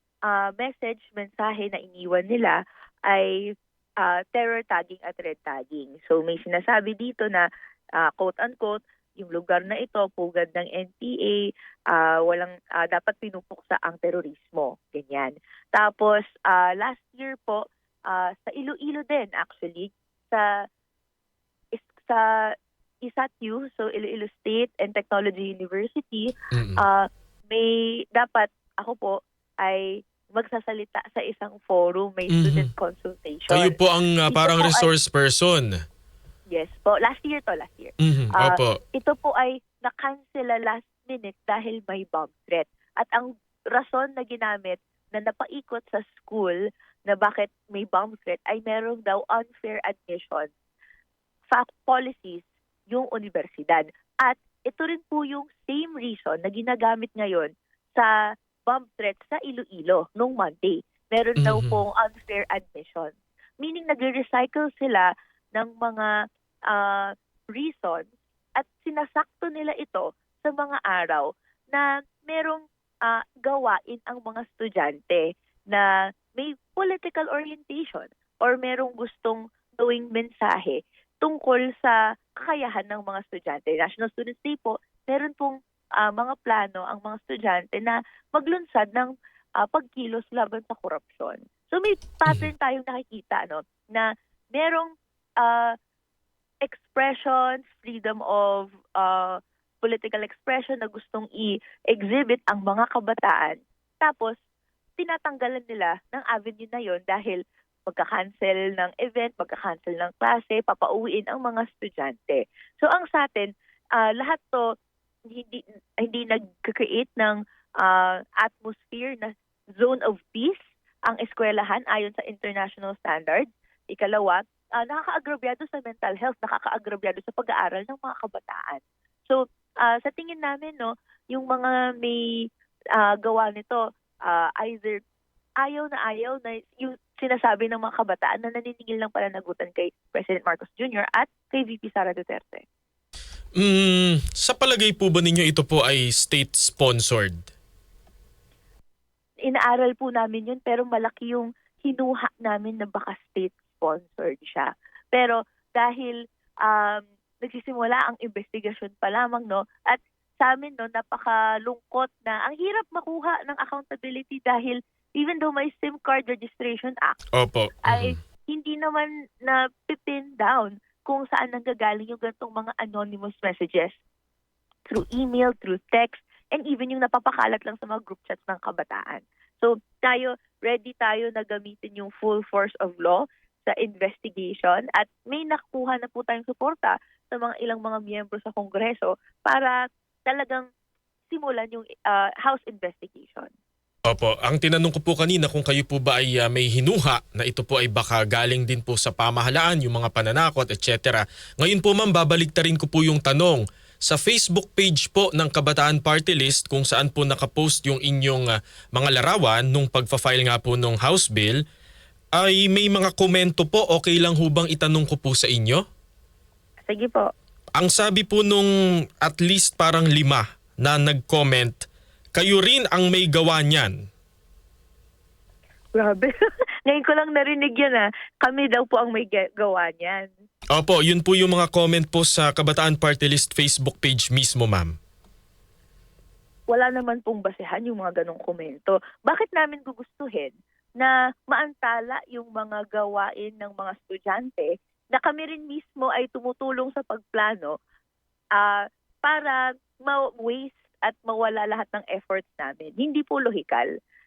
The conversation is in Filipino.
ah, message, mensahe na iniwan nila ay ah, terror tagging at red tagging. So may sinasabi dito na ah, quote unquote yung lugar na ito pugad ng NPA, ah, walang ah, dapat pinupuksa ang terorismo, ganyan. Tapos ah, last year po ah, sa Iloilo din actually sa is- sa ISATU, so Iloilo State and Technology University, Mhm. ah, may dapat ako po ay magsasalita sa isang forum, may Mhm. student consultation. Kayo po ang Ito parang po ay- resource person. Yes po, last year to, last year. Mhm, Ah, Opo. Ito po ay na-cancel last minute dahil may bomb threat. At ang rason na ginamit na napaikot sa school na bakit may bomb threat ay meron daw unfair admission fact policies yung universidad. At ito rin po yung same reason na ginagamit ngayon sa bomb threat sa Iloilo nung Monday. Meron daw Mhm. pong unfair admission. Meaning nagre-recycle sila ng mga ah, reasons at sinasakto nila ito sa mga araw na merong ah, gawain ang mga estudyante na may political orientation or merong gustong gawing mensahe tungkol sa kakayahan ng mga estudyante. National Students Day po, meron pong ah, mga plano ang mga estudyante na maglunsad ng ah, pagkilos laban sa korupsyon. So may pattern tayong nakikita no na merong ah, expressions, freedom of uh, political expression na gustong i-exhibit ang mga kabataan. Tapos, tinatanggalan nila ng avenue na yon dahil magka-cancel ng event, magka-cancel ng klase, papauwiin ang mga estudyante. So, ang sa atin, ah, lahat to hindi hindi nag-create ng ah, atmosphere na zone of peace ang eskwelahan ayon sa international standards. Ikalawa, ah, nakakaagrabyado sa mental health, nakakaagrabyado sa pag-aaral ng mga kabataan. So, ah, sa tingin namin, no, yung mga may ah, gawa nito, ah, either ayaw na ayaw na yung sinasabi ng mga kabataan na naniningil ng pananagutan kay President Marcos Jr. at kay VP Sara Duterte. Mm, sa palagay po ba ninyo ito po ay state-sponsored? Inaaral po namin yun pero malaki yung hinuha namin na baka state-sponsored siya. Pero dahil um, nagsisimula ang investigasyon pa lamang, no, at sa amin, no, napakalungkot na ang hirap makuha ng accountability dahil even though may SIM card registration act, Opo. ay Mhm. hindi naman na pipin down kung saan nanggagaling yung gantong mga anonymous messages through email, through text, and even yung napapakalat lang sa mga group chats ng kabataan. So tayo, ready tayo na gamitin yung full force of law sa investigation at may nakuha na po tayong suporta sa mga ilang mga miyembro sa Kongreso para talagang simulan yung uh, House investigation. Opo, ang tinanong ko po kanina kung kayo po ba ay ah, may hinuha na ito po ay baka galing din po sa pamahalaan, yung mga pananakot, etc. Ngayon po ma'am, babaliktarin ko po yung tanong. Sa Facebook page po ng Kabataan Party List kung saan po nakapost yung inyong ah, mga larawan nung pagfa-file nga po ng House Bill, ay may mga komento po, okay lang hubang itanong ko po sa inyo? Sige po. Ang sabi po nung at least parang lima na nag-comment, kayo rin ang may gawa niyan. Grabe. Ngayon ko lang narinig yun ah. Kami daw po ang may ga- gawa niyan. Opo, yun po yung mga comment po sa Kabataan Party List Facebook page mismo, ma'am. Wala naman pong basehan yung mga ganong komento. Bakit namin gugustuhin na maantala yung mga gawain ng mga estudyante na kami rin mismo ay tumutulong sa pagplano ah, para ma-waste at mawala lahat ng efforts namin. Hindi po lohikal.